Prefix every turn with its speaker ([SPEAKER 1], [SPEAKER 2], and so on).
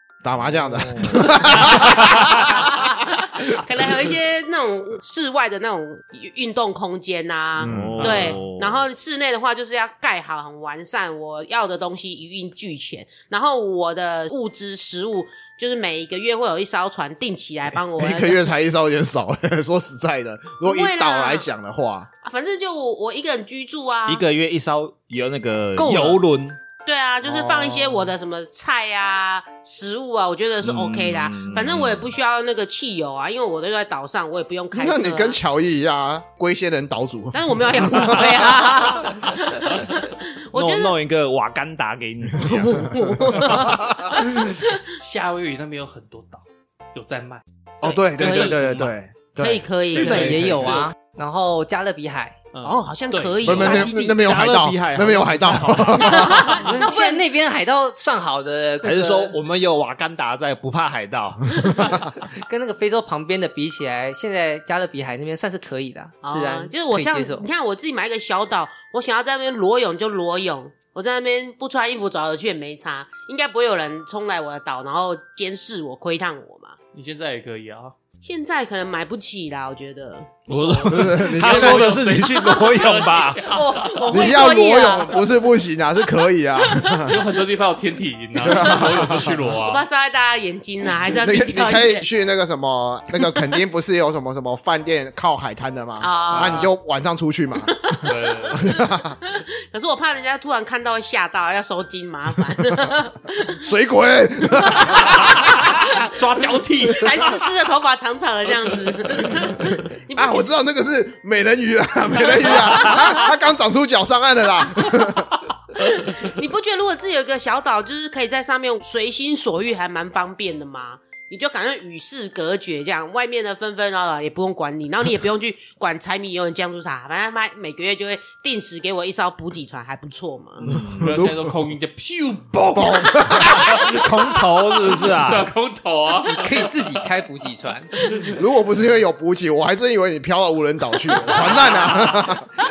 [SPEAKER 1] 打麻将的，
[SPEAKER 2] 可能还有一些那种室外的那种运动空间啊呐、
[SPEAKER 1] 嗯
[SPEAKER 2] 对
[SPEAKER 3] 哦，
[SPEAKER 2] 然后室内的话就是要盖好很完善，我要的东西一应俱全。然后我的物资食物，就是每一个月会有一艘船定期来 帮我。
[SPEAKER 1] 一个月才一艘有点少。 说实在的，如果以
[SPEAKER 2] 不会啦
[SPEAKER 1] 岛来讲的话，
[SPEAKER 2] 啊，反正就我我一个人居住啊，
[SPEAKER 3] 一个月一艘有那个
[SPEAKER 4] 够了
[SPEAKER 3] 游轮。
[SPEAKER 2] 对啊，就是放一些我的什么菜啊、食物啊，我觉得是 OK 的、啊。
[SPEAKER 3] 嗯
[SPEAKER 2] 反正我也不需要那个汽油啊，因为我都在岛上，我也不用开车、
[SPEAKER 1] 那
[SPEAKER 2] 啊。
[SPEAKER 1] 你跟乔伊一样啊，龟仙人岛主。
[SPEAKER 2] 但是我没有养乌龟啊， 我觉
[SPEAKER 3] 弄
[SPEAKER 2] 得
[SPEAKER 3] 弄一个瓦干达给你，这样
[SPEAKER 5] 夏威夷那边有很多岛有在卖，
[SPEAKER 1] 哦，对对
[SPEAKER 2] 可以
[SPEAKER 1] 对对对
[SPEAKER 2] 可以
[SPEAKER 1] 对，
[SPEAKER 2] 可以，
[SPEAKER 4] 日本
[SPEAKER 2] 可以
[SPEAKER 4] 也有啊，然后加勒 比海，
[SPEAKER 5] 嗯
[SPEAKER 2] 哦，好像
[SPEAKER 5] 对
[SPEAKER 2] 可以
[SPEAKER 1] 不
[SPEAKER 2] 哦，
[SPEAKER 1] 是那
[SPEAKER 3] 西
[SPEAKER 1] 边
[SPEAKER 3] 地
[SPEAKER 1] 那边有
[SPEAKER 3] 加
[SPEAKER 1] 海
[SPEAKER 3] 勒
[SPEAKER 1] 盗，
[SPEAKER 3] 比海
[SPEAKER 1] 那边有海盗，
[SPEAKER 2] 啊
[SPEAKER 4] 现在那边海盗算好 的，
[SPEAKER 3] 还是说我们有瓦干达在，不怕海盗？
[SPEAKER 4] 跟那个非洲旁边的比起来，现在加勒比海那边算是可以的，啊
[SPEAKER 2] 哦
[SPEAKER 4] 自然
[SPEAKER 2] 就是我
[SPEAKER 4] 可以
[SPEAKER 2] 像
[SPEAKER 4] 接受
[SPEAKER 2] 你。看我自己买一个小岛，我想要在那边裸泳就裸泳，我在那边不穿衣服走来走去也没差，应该不会有人冲来我的岛然后监视我窥探我嘛。
[SPEAKER 5] 你现在也可以啊。
[SPEAKER 2] 现在可能买不起啦，我觉得。
[SPEAKER 3] 我说
[SPEAKER 1] 不是你
[SPEAKER 3] 他
[SPEAKER 1] 是
[SPEAKER 3] 说的是 你去裸泳 吧？
[SPEAKER 2] 我 我会
[SPEAKER 1] 你要
[SPEAKER 2] 作
[SPEAKER 1] 裸
[SPEAKER 2] 业啊
[SPEAKER 1] 泳，不是不 行啊，是可以啊。
[SPEAKER 5] 有很多地方有天体营啊，想裸泳就去裸
[SPEAKER 2] 我怕
[SPEAKER 5] 啊。
[SPEAKER 2] 伤害大家眼睛啊，还是要
[SPEAKER 1] 那个
[SPEAKER 2] 低
[SPEAKER 1] 你
[SPEAKER 2] 调一
[SPEAKER 1] 可以
[SPEAKER 2] 点。
[SPEAKER 1] 去那个什么，那个肯定不是有什么什么饭店靠海滩的吗？
[SPEAKER 2] 啊
[SPEAKER 1] 啊，你就晚上出去嘛。
[SPEAKER 5] 对对对对
[SPEAKER 2] 可是我怕人家突然看到会吓到，要收金麻烦，
[SPEAKER 1] 水鬼，
[SPEAKER 5] 抓交替，
[SPEAKER 2] 还 湿湿的头发长长的这样子。你不
[SPEAKER 1] 啊，我知道那个是美人鱼啊，美人鱼 啊，啊它刚长出脚上岸了啦。
[SPEAKER 2] 你不觉得如果自己有一个小岛，就是可以在上面随心所欲，还蛮方便的吗？你就感觉与世隔绝，这样外面的纷纷扰扰也不用管你，然后你也不用去管柴米油盐酱醋茶，反正妈每个月就会定时给我一艘补给船，还不错嘛。
[SPEAKER 5] 不啊要现在都空运就咻
[SPEAKER 1] 哦
[SPEAKER 5] 嘣，
[SPEAKER 3] 空投是不是
[SPEAKER 5] 对啊，
[SPEAKER 3] 啊？
[SPEAKER 5] 空投啊，
[SPEAKER 4] 可以自己开补给 船。
[SPEAKER 1] 如果不是因为有补给，我还真以为你飘到无人岛去 了，船难啊！